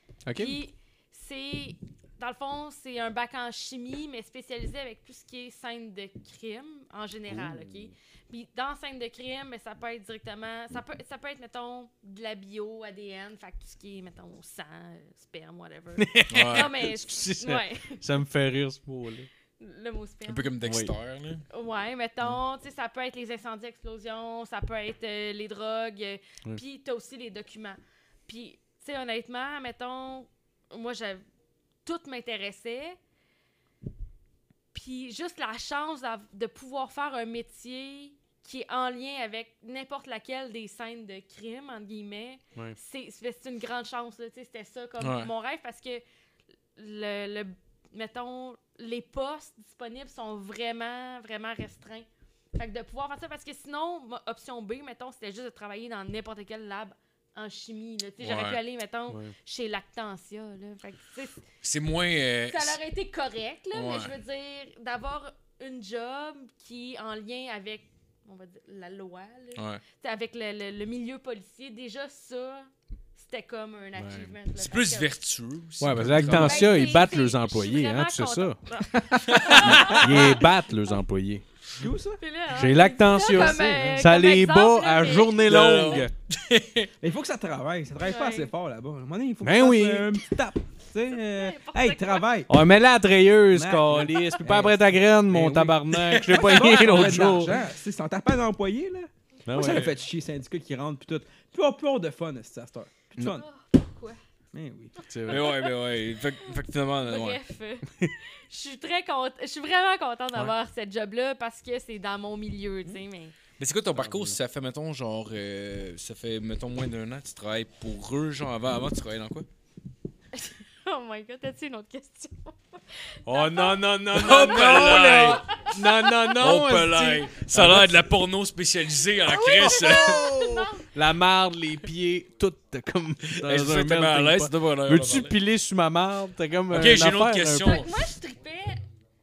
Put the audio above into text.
OK? Puis, c'est. Dans le fond, c'est un bac en chimie, mais spécialisé avec tout ce qui est scène de crime en général, OK? Puis dans scène de crime, ben, ça peut être directement... Ça peut, ça peut être, mettons, de la bio, ADN, fait que tout ce qui est, mettons, sang, euh, sperme, whatever. Ouais. non, mais... Excusez, ça, Ouais, ça me fait rire ce mot-là. le mot Un sperme. peu comme Dexter, là. Ouais, mettons, tu sais, ça peut être les incendies, explosions, ça peut être euh, les drogues, euh, Ouais. puis t'as aussi les documents. Puis, tu sais, honnêtement, mettons, moi, j'avais- tout m'intéressait. Puis juste la chance d'av- de pouvoir faire un métier qui est en lien avec n'importe laquelle des scènes de crime, entre guillemets, Ouais. c'est c'est c'est une grande chance. là, tu sais, C'était ça comme Ouais. mon rêve parce que, le, le- mettons, les postes disponibles sont vraiment, vraiment restreints. Fait que de pouvoir faire ça, parce que sinon, ma- option B, mettons, c'était juste de travailler dans n'importe quel lab en chimie. là. Tu sais, J'aurais Ouais. pu aller, mettons, Ouais. chez Lactantia. Là. Fait que, tu sais, C'est moins. euh, ça aurait été correct, là, Ouais. mais je veux dire, d'avoir une job qui est en lien avec, on va dire, la loi, là. Ouais. T'sais, avec le, le- le milieu policier, déjà ça, c'était comme un achievement. là, parce C'est plus que- vertueux aussi. Ouais, parce que Ben, Lactantia, c'est- ils battent c'est- leurs je suis employés, hein, vraiment tu sais ça. contente. Ah. Ils battent leurs employés. C'est où ça? Puis là, hein, J'ai Lactantia. Ça, comme, euh, Ça comme les exemple, bat là, à mais- journée Non. longue. Mais il faut que ça travaille. Ça travaille pas Ouais. assez fort là-bas. À un moment donné, il faut que Ben ça oui. fasse, euh, un petit tape. Tu sais, euh, N'importe hey, quoi. travaille. On met la treilleuse, Ben, câlisse. Puis pas ben, après ta graine, ben mon oui. tabarnak. Je l'ai C'est bon, pogné on fait l'autre de jour. l'argent. Tu sais, Si on t'as pas d'employé, là, Ben moi, ça ouais. m'a fait chier, syndicat qui rentre, puis tout. Plus on, plus on de fun, c'est à cette heure. Plus de fun. Ah, pourquoi? Mais oui. C'est Mais vrai. ouais, mais ouais. Fait, que- fait que finalement, ouais. Bref, euh, je suis très contente, je suis vraiment contente d'avoir cette job-là parce que c'est dans mon milieu, tu sais, mais Mais c'est quoi ton parcours si ça fait, mettons, genre. euh, ça fait, mettons, moins d'un an que tu travailles pour eux, genre avant, avant, tu travaillais dans quoi oh my god, t'as-tu une autre question? Oh non, non, non, Oh, non, non, pelaille! là. non, non, non, Ah Oh, hostie. pelaille! Ça a l'air de la porno spécialisée en Chris. Oh. La marde, les pieds, tout euh, comme dans Hey, je un sais que t'es mal à l'aise, melting pot. t'as pas l'air. Veux-tu d'en parler. piler sur ma marde? T'as comme Ok, euh, j'ai une affaire autre question. un Fait que moi, je tripais